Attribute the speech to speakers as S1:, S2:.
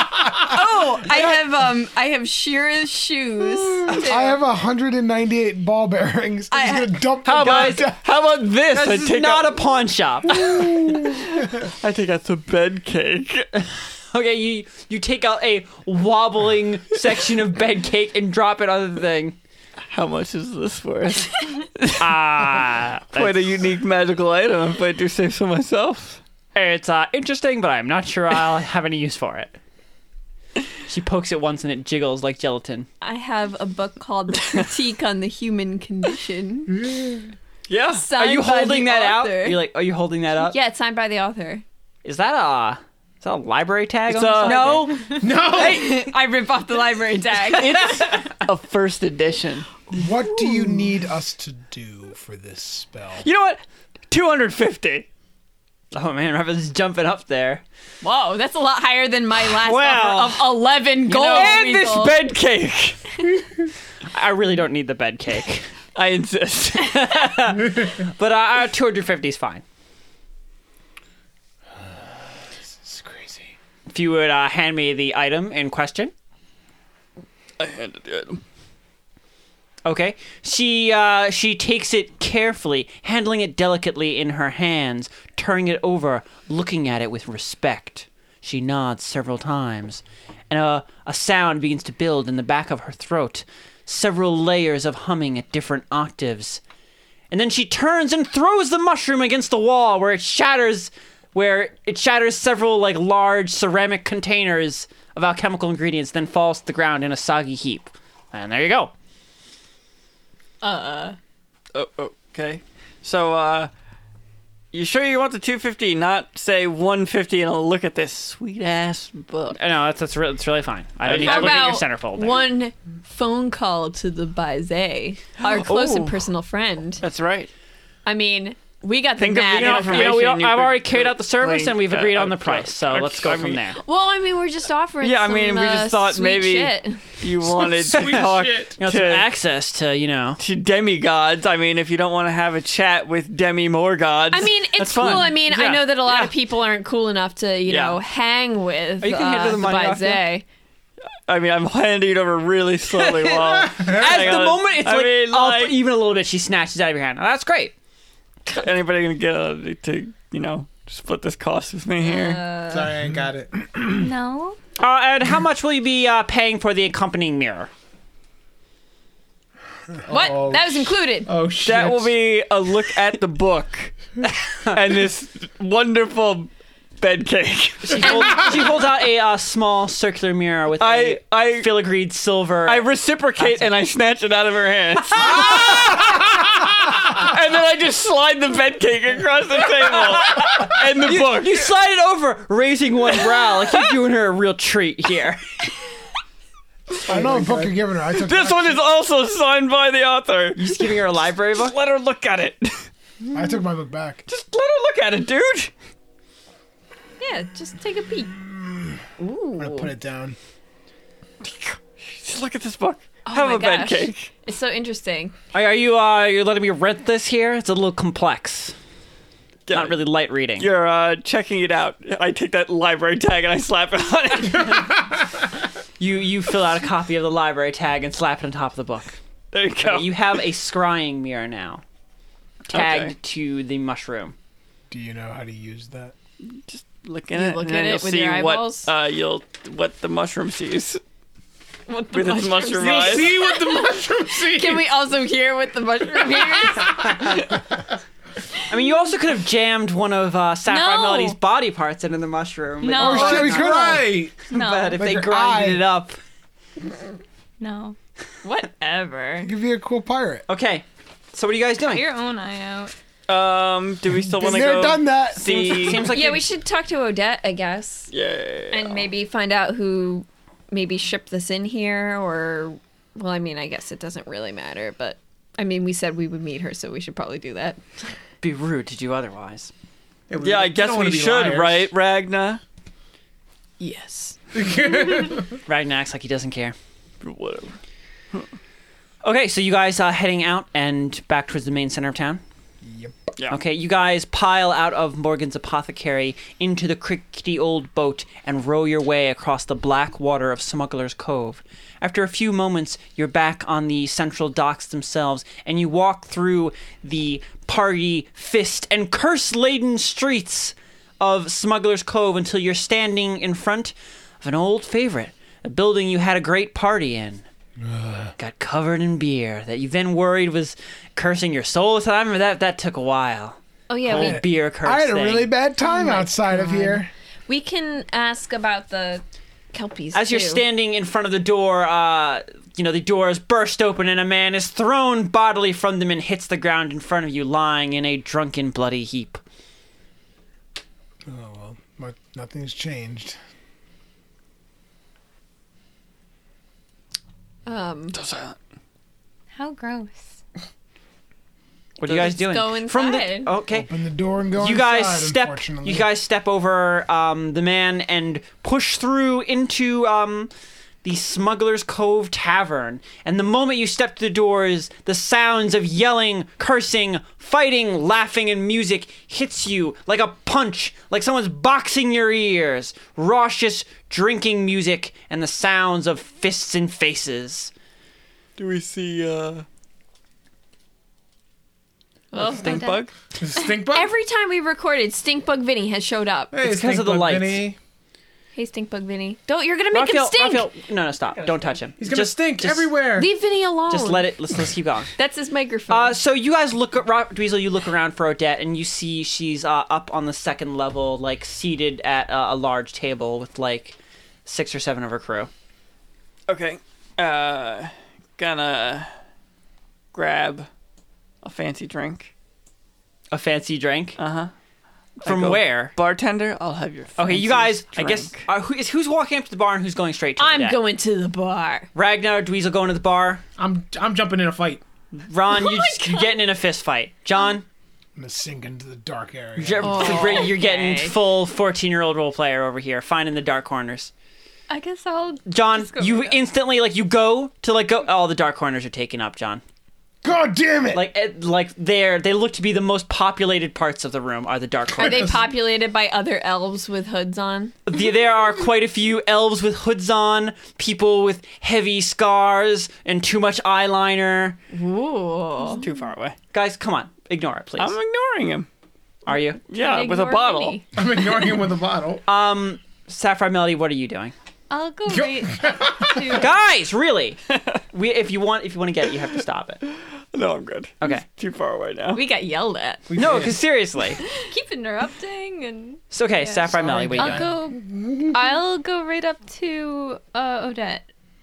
S1: I have um, I have Shira's shoes.
S2: I have 198 ball bearings. I'm
S1: I-
S2: just gonna dump
S3: How
S2: them
S3: about,
S2: down.
S3: how about this? I
S4: This
S3: take
S4: is not
S3: out,
S4: a pawn shop.
S3: I take out the bed cake.
S4: Okay, you you take out a wobbling section of bed cake and drop it on the thing.
S3: How much is this worth?
S4: Ah,
S3: Quite a unique magical item, if I do say so myself.
S4: It's uh, interesting, but I'm not sure I'll have any use for it. She pokes it once and it jiggles like gelatin.
S1: I have a book called The Critique on the Human Condition.
S3: Yeah.
S4: Are you
S1: signed by
S4: holding
S1: the
S4: that
S1: author.
S4: out? You're like, are you holding that up?
S1: Yeah, it's signed by the author.
S4: Is that a is that a library tag?
S3: It's
S4: on the
S3: a-
S4: side?
S3: No.
S5: No.
S1: I rip off the library tag.
S3: A first edition.
S2: What do you need us to do for this spell?
S3: You know what? 250.
S4: Oh man, Raven's jumping up there.
S1: Whoa, that's a lot higher than my last
S4: Well,
S1: offer of eleven gold.
S3: and this
S1: Weasel.
S3: bed cake.
S4: I really don't need the bed cake,
S3: I insist.
S4: but uh, 250 is fine.
S2: This is crazy.
S4: If you would uh, hand me the item in question.
S3: I handed the item.
S4: Okay. She uh, she takes it carefully, handling it delicately in her hands, turning it over, looking at it with respect. She nods several times, and a, a sound begins to build in the back of her throat, several layers of humming at different octaves. And then she turns and throws the mushroom against the wall where it shatters where it shatters several like large ceramic containers of alchemical ingredients, then falls to the ground in a soggy heap. And there you go.
S3: Oh, okay. So, uh, You sure you want the 250, not say 150 and look at this sweet ass book?
S4: Uh, No, that's that's, re- that's really fine. I don't need
S1: How
S4: to look at
S1: about
S4: your centerfold. There.
S1: one phone call to the Bizet, our close and personal friend?
S3: That's right.
S1: I mean, we got the
S3: Think of
S1: mad
S3: the
S1: at
S4: you know,
S3: information
S4: we
S3: you
S4: all, I've
S3: could
S4: already carried out the service
S3: link,
S4: and we've
S3: uh,
S4: agreed on
S3: uh,
S4: the price, so
S3: uh,
S4: let's go
S3: I
S4: from
S3: mean-
S4: there.
S1: Well, I mean, we're just offering.
S3: Yeah, I mean,
S1: some,
S3: we just
S1: uh,
S3: thought
S1: sweet
S3: maybe-
S1: shit.
S3: You wanted to
S5: sweet
S3: talk
S5: shit.
S4: You know, some
S3: to,
S4: access to you know.
S3: to demigods. I mean, if you don't want to have a chat with demi morgods,
S1: I mean, it's
S3: that's
S1: cool.
S3: fine.
S1: I mean, I
S3: Yeah.
S1: know that a lot
S3: Yeah.
S1: of people aren't cool enough to, you
S3: Yeah.
S1: know, hang with
S4: Oh, you can
S1: uh,
S4: handle the money off, yeah.
S1: Bizet.
S3: I mean, I'm handing it over really slowly. While
S4: At the
S3: on.
S4: moment, it's
S3: I
S4: like,
S3: mean,
S4: up
S3: like-
S4: even a little bit. She snatches out of your hand. Oh, that's great.
S3: anybody gonna get uh, to you know split this cost with me here?
S5: Sorry, I got it.
S6: No.
S4: Uh, and how much will you be uh, paying for the accompanying mirror?
S1: What?
S5: Oh,
S1: that was included.
S5: Oh shit.
S3: that will be a look at the book and this wonderful bed cake.
S4: She, holds- she holds out a uh, small circular mirror with
S3: I
S4: a
S3: I
S4: filigreed silver.
S3: I reciprocate and I snatch it out of her hands. and then I just slide the bed cake across the table and the book.
S4: you slide it over, raising one brow, like you're doing her a real treat here.
S2: I don't know what book you're giving her. I took
S3: this one is also signed by the author.
S4: She's giving her a library book.
S3: Just let her look at it.
S2: I took my book back.
S3: Just let her look at it, dude.
S1: Yeah, just take a peek.
S2: I put it down.
S3: Just look at this book. Have
S1: my
S3: a bed
S1: gosh.
S3: cake.
S1: It's so interesting.
S4: Are, are you uh, you're letting me rent this here? It's a little complex. Not really light reading.
S3: You're uh, checking it out. I take that library tag and I slap it on it.
S4: You you fill out a copy of the library tag and slap it on top of the book.
S3: There you go.
S4: You have a scrying mirror now, tagged
S3: Okay.
S4: to the mushroom.
S2: Do you know how to use that?
S3: look at
S1: You
S3: it.
S1: look
S3: and
S1: at
S3: then
S1: it
S3: you'll
S1: with
S3: see
S1: your
S3: what
S1: eyeballs?
S3: uh, you'll what the mushroom sees
S1: What the
S3: with its mushroom
S5: You'll
S3: eyes.
S5: see what the mushroom sees.
S1: Can we also hear what the mushroom hears?
S4: I mean, you also could have jammed one of uh, Sapphire
S1: No.
S4: Melody's body parts into the mushroom. but-
S1: No. Oh,
S2: shit, we could have.
S5: Right.
S6: No.
S4: But if
S2: Like
S4: they
S2: your
S4: grinded it
S2: eye.
S4: up.
S6: no.
S1: Whatever.
S2: Give you a cool pirate.
S4: Okay. So what are you guys doing?
S6: Your own eye out.
S3: Um, do we still want to
S2: They've
S3: go
S2: done that.
S3: see?
S4: Seems like
S1: Yeah,
S4: you-
S1: we should talk to Odette, I guess,
S3: yeah.
S1: and maybe find out who maybe shipped this in here or well, I mean, I guess it doesn't really matter, but I mean, we said we would meet her, so we should probably do that.
S4: be rude to do otherwise.
S5: we-
S3: Yeah, I
S5: we
S3: guess
S5: don't wanna
S3: we
S5: be
S3: should,
S5: liars.
S3: right, Ragna?
S1: Yes.
S4: Ragnar acts like he doesn't care.
S3: Whatever.
S4: Okay, so you guys are heading out and back towards the main center of town.
S2: Yep.
S3: Yeah.
S4: Okay, you guys pile out of Morgan's apothecary into the crickety old boat and row your way across the black water of Smuggler's Cove. After a few moments, you're back on the central docks themselves and you walk through the party fist and curse laden streets of Smuggler's Cove until you're standing in front of an old favorite, a building you had a great party in got covered in beer that you then worried was cursing your soul. So I remember that that took a while.
S1: Oh yeah,
S4: The
S1: we
S4: whole beer curse.
S2: I had a
S4: thing.
S2: really bad
S3: Oh
S2: time outside of here.
S1: We can ask about the kelpies.
S4: As you're
S1: too.
S4: standing in front of the door, uh, you know the door is burst open and a man is thrown bodily from them and hits the ground in front of you, lying in a drunken, bloody heap.
S2: Oh well, but nothing's changed.
S1: um,
S6: How gross.
S4: What are you guys doing?
S1: go
S4: From
S1: inside.
S4: the okay.
S2: Open the door and go
S4: you
S2: inside.
S4: guys step
S2: unfortunately.
S4: you guys step over um, the man and push through into um, the smuggler's cove tavern and the moment you step to the doors the sounds of yelling cursing fighting laughing and music hits you like a punch like someone's boxing your ears raucous drinking music and the sounds of fists and faces
S3: Do we see uh
S1: well,
S3: stink bug?
S5: Is it Stink bug.
S1: every time we recorded, Stinkbug Vinny has showed up.
S5: Hey,
S4: It's 'cause of the
S5: Stinkbug
S4: lights.
S5: Vinny.
S1: Hey, Stinkbug Vinny, don't you're gonna make
S4: Raphael,
S1: him stink.
S4: Raphael, no no stop don't touch him
S5: He's gonna stink
S4: just-
S5: everywhere.
S1: Leave Vinny alone.
S4: just let it let's, let's keep going
S1: That's his microphone.
S4: Uh, so you guys look at Rob Dweezil. You look around for Odette, and you see she's uh, up on the second level, like seated at uh, a large table with like six or seven of her crew.
S3: Okay. Uh, gonna grab a fancy drink.
S4: A fancy drink.
S6: Uh-huh.
S3: Uh huh.
S4: From
S3: go,
S4: where?
S3: Bartender, I'll have your.
S4: Okay, you guys.
S3: fanciest
S4: I guess
S3: drink."
S4: are, who is who's walking up to the bar and who's going straight to the
S1: I'm
S4: deck?
S1: going to the bar.
S4: Ragnar, Dweezil going to the bar.
S5: I'm I'm jumping in a fight.
S4: Ron, you just, you're getting in a fist fight. John,
S2: I'm gonna sink into the dark area.
S4: you're,
S6: Oh,
S4: you're getting
S1: okay.
S4: full 14 year old role player over here, finding the dark corners.
S6: I guess I'll.
S4: John,
S6: Just go
S4: you
S6: for it.
S4: instantly like you go to like go. All the dark corners are taken up, John.
S2: God damn it!
S4: Like it, like they're they look to be the most populated parts of the room are the dark
S1: Are
S4: corners.
S1: they populated by other elves with hoods on?
S4: The- there are quite a few elves with hoods on, people with heavy scars and too much eyeliner.
S1: Ooh.
S3: Too far away.
S4: Guys, come on, ignore it, please.
S3: I'm ignoring him.
S4: are you?
S3: Yeah, Uh, with a
S6: Ignore
S3: bottle.
S6: me.
S5: I'm ignoring him with a bottle.
S4: Um, Sapphire Melody, what are you doing?
S6: I'll go wait. to-
S4: Guys, really? we if you want if you want to get it, you have to stop it.
S3: No, I'm good.
S4: Okay.
S3: Too far away now.
S1: We got yelled at.
S4: No, because seriously.
S6: keep interrupting and.
S4: So, okay, Sapphire Melody, what are you
S6: I'll
S4: doing?
S6: go. I'll go right up to uh, Odette.